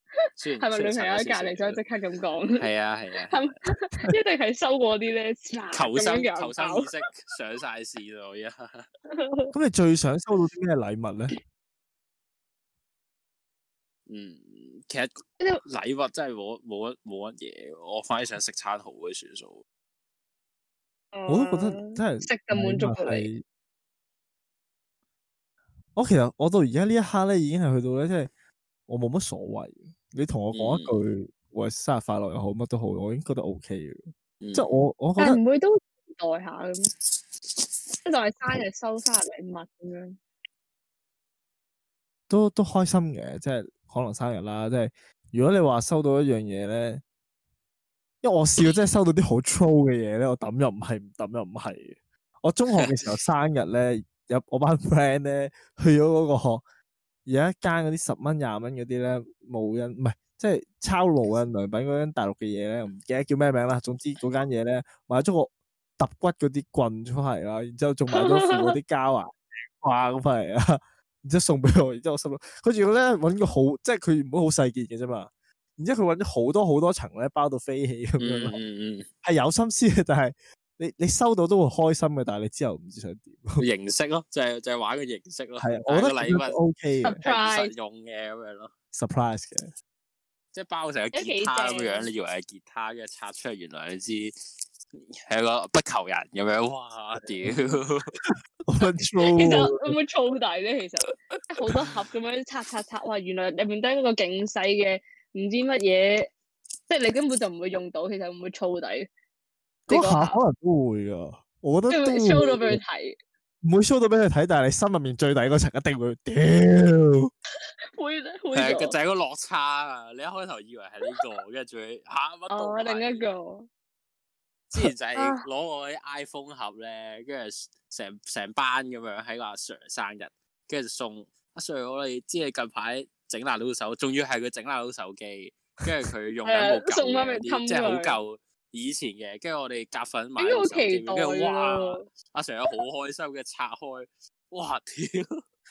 雖然係咪女朋友喺隔離離所以即刻咁講？係啊係啊，係咪 一定係收過啲 咧，求求生嘅啊求銀生包意識上晒線咯，而家咁你最想收到啲咩禮物咧？嗯，其實呢度禮物真係冇冇乜冇乜嘢，我反而想食餐好嘅算數。我都覺得嗯真係食就滿足㗎你。你。我其實我到而家呢一刻咧，已經係去到咧，即係我冇乜所謂。你同我講一嗯句，喂，生日快樂又好，乜都好，我已經覺得 O K 嘅。即即係我我覺但得係唔會都代下咁，即係當係生日收生日禮物咁樣。都都開心嘅，即係可能生日啦。即係如果你話收到一樣嘢咧，因為我試過真係收到啲好粗嘅嘢咧，我抌又唔係，唔抌又唔係嘅。我中學嘅時候生日咧，有我班 friend 咧去咗嗰、個有一間嗰啲十蚊廿蚊嗰啲咧無印，唔係即係抄無印良品嗰間大陸嘅嘢咧，我唔記得叫咩名啦。總之嗰間嘢咧買咗個揼骨嗰啲棍出嚟啦，然之後仲買咗副嗰啲膠啊掛咁翻嚟啊，然之後送俾我，然之後我心諗佢仲要咧揾個好，即係佢唔好好細件嘅啫嘛。然之後佢揾咗好多好多層咧，包到飛起咁樣咯。嗯嗯嗯係有心思嘅，但係你你收到都會開心嘅，但係你之後唔知想 點。嗯，形式咯，就係就係玩個形式咯。係啊，我但覺得係個咁禮樣都物 OK 嘅 Surprise 係唔實用嘅咁樣咯， surprise 嘅，即係包成個都幾吉他咁正樣，你以為係吉他，跟住拆出嚟，原來你知係個不求人咁樣。哇！嗯屌，我分 其實 show 會唔會燥底咧？其實即係好多盒咁樣拆拆拆，哇！原來入面得一個勁細嘅，唔知乜嘢，即係你根本就唔會用到。其實會唔會燥底？你嗰個下盒可能都會噶，我覺即得係都會 show 到俾佢會睇，唔會 show 到俾佢睇，但係你心入面最底嗰層一定會屌。會會啊係就咗。係個落差啊！你一開頭以為係呢個，跟住最嚇乜都唔哦，係另一個之前就係啊攞我啲 iPhone 盒咧，跟住成成班咁樣喺個阿 Sir 生日，跟住就送阿 Sir 我哋知你近排整爛到手，仲要係佢整爛到手機，跟住佢用緊部係啊送舊返嘅嗰俾啲，氹即係好佢舊以前嘅，跟住我哋夾份買應該好部手期機，待啊跟住哇，咯，阿 Sir 好開心嘅拆開，哇屌，